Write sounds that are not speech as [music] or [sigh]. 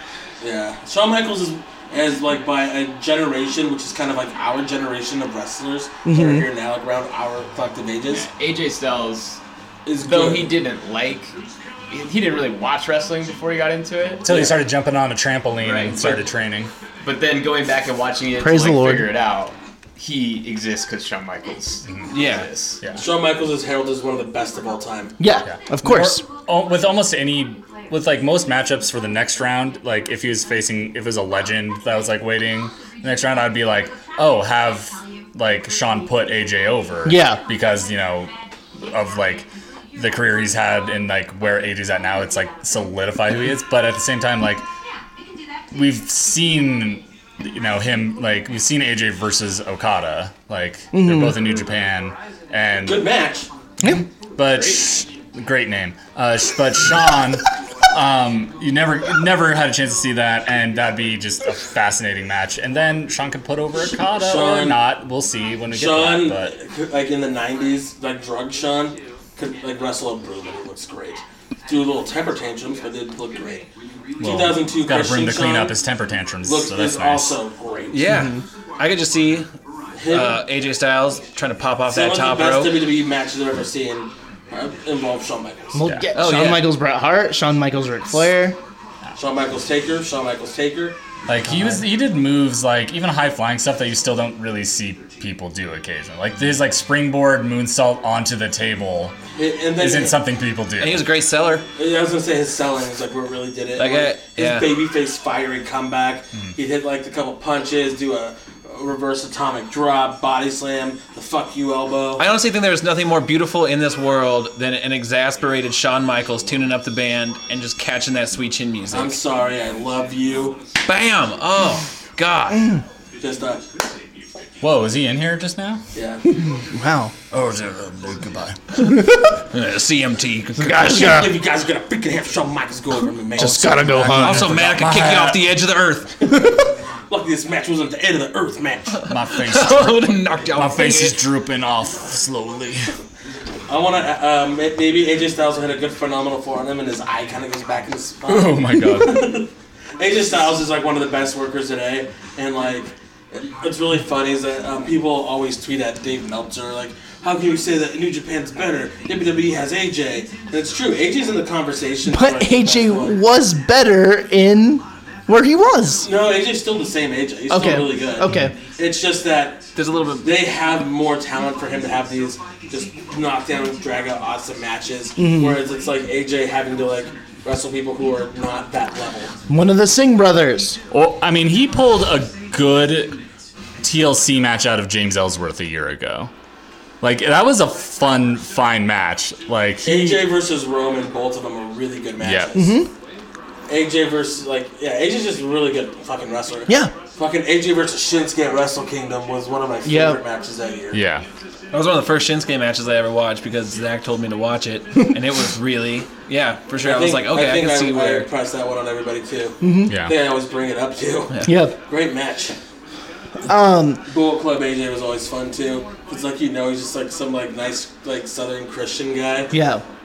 Yeah. Shawn Michaels is, is like by a generation, which is kind of like our generation of wrestlers that Mm-hmm. are here now, like around our collective ages. AJ Styles, Is though good. he didn't like, he he didn't really watch wrestling before he got into it. Until he started jumping on a trampoline Right. and started training. But then going back and watching it, Praise to, the like, Lord. figure it out. He exists because Shawn Michaels. Yeah. exists. Yeah. Shawn Michaels is heralded as one of the best of all time. Yeah, Yeah. of course. Or- al- with almost any, with like most matchups for the next round, like if he was facing, if it was a legend that was like waiting the next round, I'd be like, oh, have like Sean put AJ over. Yeah. Because, you know, of like the career he's had and like where AJ's at now, it's like solidify who he is. But at the same time, like we've seen, you know, him, like we've seen AJ Mm-hmm. versus Okada. Like they're both in New Japan. And Good match. But sh- great, name. Uh, sh- but Sean, um, you never never had a chance to see that, and that'd be just a fascinating match. And then Sean could put over Okada or Sean- not. We'll see when we get Sean, that. But could- like in the '90s, like drug Sean could like wrestle up broom and it looks great. Do a little temper tantrums, but it looked great. 2002 got Christian room to clean Sean up his temper tantrums, looks so is that's nice. also great. Yeah, I could just see Him- uh, AJ Styles trying to pop off some that of top the best rope. WWE matches I've ever seen uh, involve Shawn Michaels. Well, Yeah. yeah, Oh, Shawn yeah. Michaels, Bret Hart, Shawn Michaels, Ric Flair. Shawn Michaels Taker, Shawn Michaels Taker. Like he was, he did moves like even high flying stuff that you still don't really see people do occasionally. Like there's like springboard moonsault onto the table It- And then isn't something people do. And he was a great seller. I was gonna say his selling is like what really did it. Like, Like, uh, his yeah. baby face fiery comeback. He'd hit like a couple punches, do a, a reverse atomic drop, body slam, the fuck you elbow. I honestly think there's nothing more beautiful in this world than an exasperated Shawn Michaels tuning up the band and just catching that sweet chin music. I'm sorry, I love you. Bam! Oh, God. Just uh, Whoa, is he in here just now? yeah. Wow. Oh, goodbye. Uh, CMT. If you guys are gonna freaking have Shawn Michaels go over me, man. Just gotta go Oh, home. Also, man, I could kick you off the edge of the earth. [laughs] Lucky this match wasn't the end of the earth match. My face, I would have knocked you off. my face is drooping off slowly. I wanna uh, um, maybe AJ Styles had a good phenomenal forearm and his eye kind of goes back in his spot. [laughs] Oh my god. AJ Styles is like one of the best workers today, and like, what's really funny is that um, people always tweet at Dave Meltzer like, "How can you say that New Japan's better? WWE has AJ." And it's true. AJ's in the conversation. for, But like, the best AJ one. was better in where he was. No, AJ's still the same AJ. He's Okay. still really good. Okay. It's just that There's a little bit. they have more talent for him to have these just knockdown, drag out awesome matches, Mm-hmm. whereas it's like AJ having to like wrestle people who are not that level. One of the Singh brothers. Well, I mean, he pulled a good TLC match out of James Ellsworth a year ago. Like that was a fun, fine match. Like he, AJ versus Roman, both of them are really good yeah. matches. AJ versus like yeah, AJ's just a really good fucking wrestler. Yeah. Fucking AJ versus Shinsuke at Wrestle Kingdom was one of my favorite Yeah. matches that year. Yeah. That was one of the first Shinsuke matches I ever watched because Zach told me to watch it, and it was really, yeah, for sure. I, was like, okay, I, think can see where. impressed that one on everybody too. Mm-hmm. I think I Yeah. always bring it up too. Yep. Great match. Um, Bullet Club AJ was always fun too. It's like you know he's just like some like nice like Southern Christian guy. [laughs] yeah.